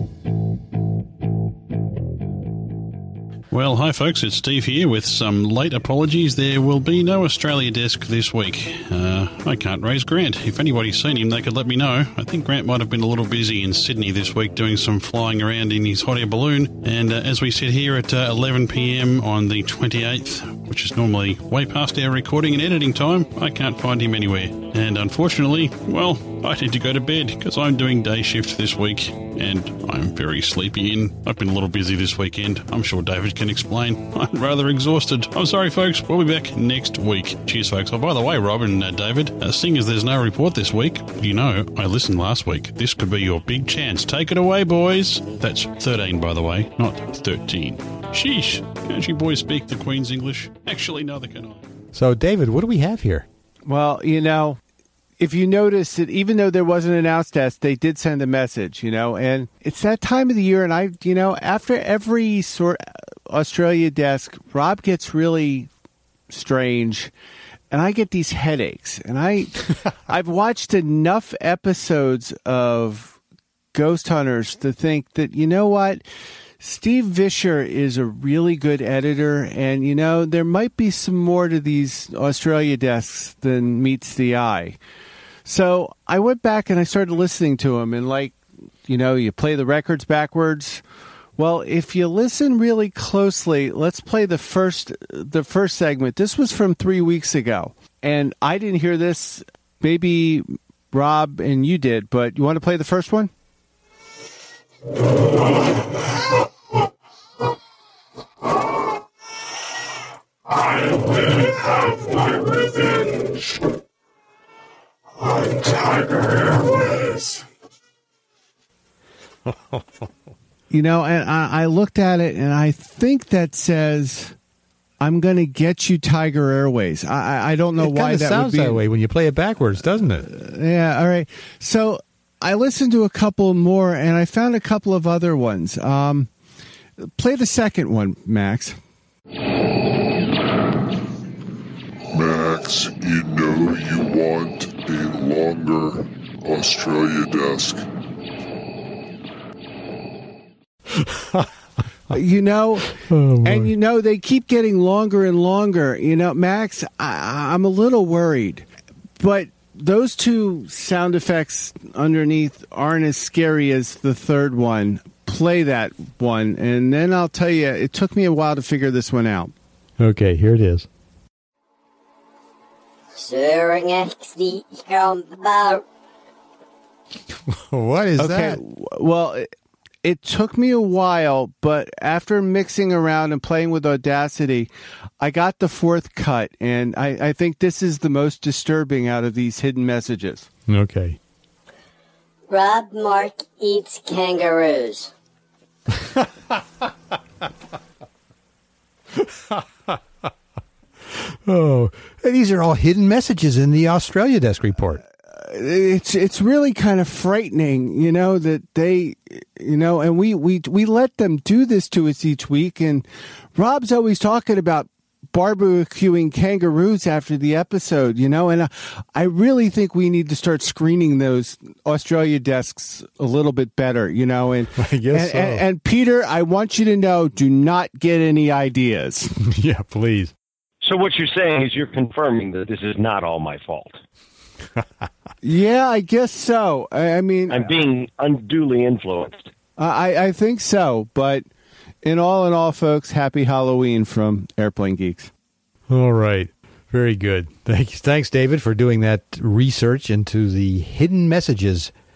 Well, hi folks, it's Steve here with some late apologies. There will be no Australia desk this week. Uh, I can't raise Grant. If anybody's seen him, they could let me know. I think Grant might have been a little busy in Sydney this week doing some flying around in his hot air balloon. And uh, as we sit here at uh, 11 pm on the 28th, which is normally way past our recording and editing time, I can't find him anywhere. And unfortunately, well, I need to go to bed because I'm doing day shift this week and I'm very sleepy in. I've been a little busy this weekend. I'm sure David can explain. I'm rather exhausted. I'm sorry, folks. We'll be back next week. Cheers, folks. Oh, by the way, Robin and uh, David, uh, seeing as there's no report this week, you know, I listened last week. This could be your big chance. Take it away, boys. That's 13, by the way, not 13. Sheesh. Can't you boys speak the Queen's English? Actually, neither can I. So, David, what do we have here? Well, you know, if you notice that even though there wasn't an announce test, they did send a message, you know, and it's that time of the year. And I, you know, after every sort Australia desk, Rob gets really strange and I get these headaches. And I, I've watched enough episodes of Ghost Hunters to think that, you know what? Steve Visscher is a really good editor, and you know, there might be some more to these Australia desks than meets the eye. So I went back and I started listening to him, and like, you know, you play the records backwards. Well, if you listen really closely, let's play the first the first segment. This was from three weeks ago, and I didn't hear this. Maybe Rob and you did, but you want to play the first one? I will have my revenge. I'm Tiger Airways. You know, and I, I looked at it and I think that says, "I'm going to get you, Tiger Airways." I, I- I don't know it why that sounds would be. that way when you play it backwards, doesn't it? Yeah, all right. So I listened to a couple more, and I found a couple of other ones. Um, play the second one, Max. Max, you know you want a longer Australia desk. You know, Oh, and you know they keep getting longer and longer. You know, Max, I, I'm a little worried, but those two sound effects underneath aren't as scary as the third one. Play that one, and then I'll tell you. It took me a while to figure this one out. Okay, here it is. Søren XD from the boat. What is okay. that? w- Well, it, it took me a while, but after mixing around and playing with Audacity, I got the fourth cut, and I, I think this is the most disturbing out of these hidden messages. Okay. Rob Mark eats kangaroos. Oh, these are all hidden messages in the Australia desk report. It's it's really kind of frightening, you know, that they, you know, and we we we let them do this to us each week, and Rob's always talking about barbecuing kangaroos after the episode, you know, and I, I really think we need to start screening those Australia desks a little bit better, you know, and I guess and, so. and, and Peter, I want you to know, do not get any ideas. yeah, please. So what you're saying is you're confirming that this is not all my fault. yeah, I guess so. I, I mean, I'm being unduly influenced. I, I think so, but in all in all, folks, happy Halloween from Airplane Geeks. All right. Very good. Thanks, thanks, David, for doing that research into the hidden messages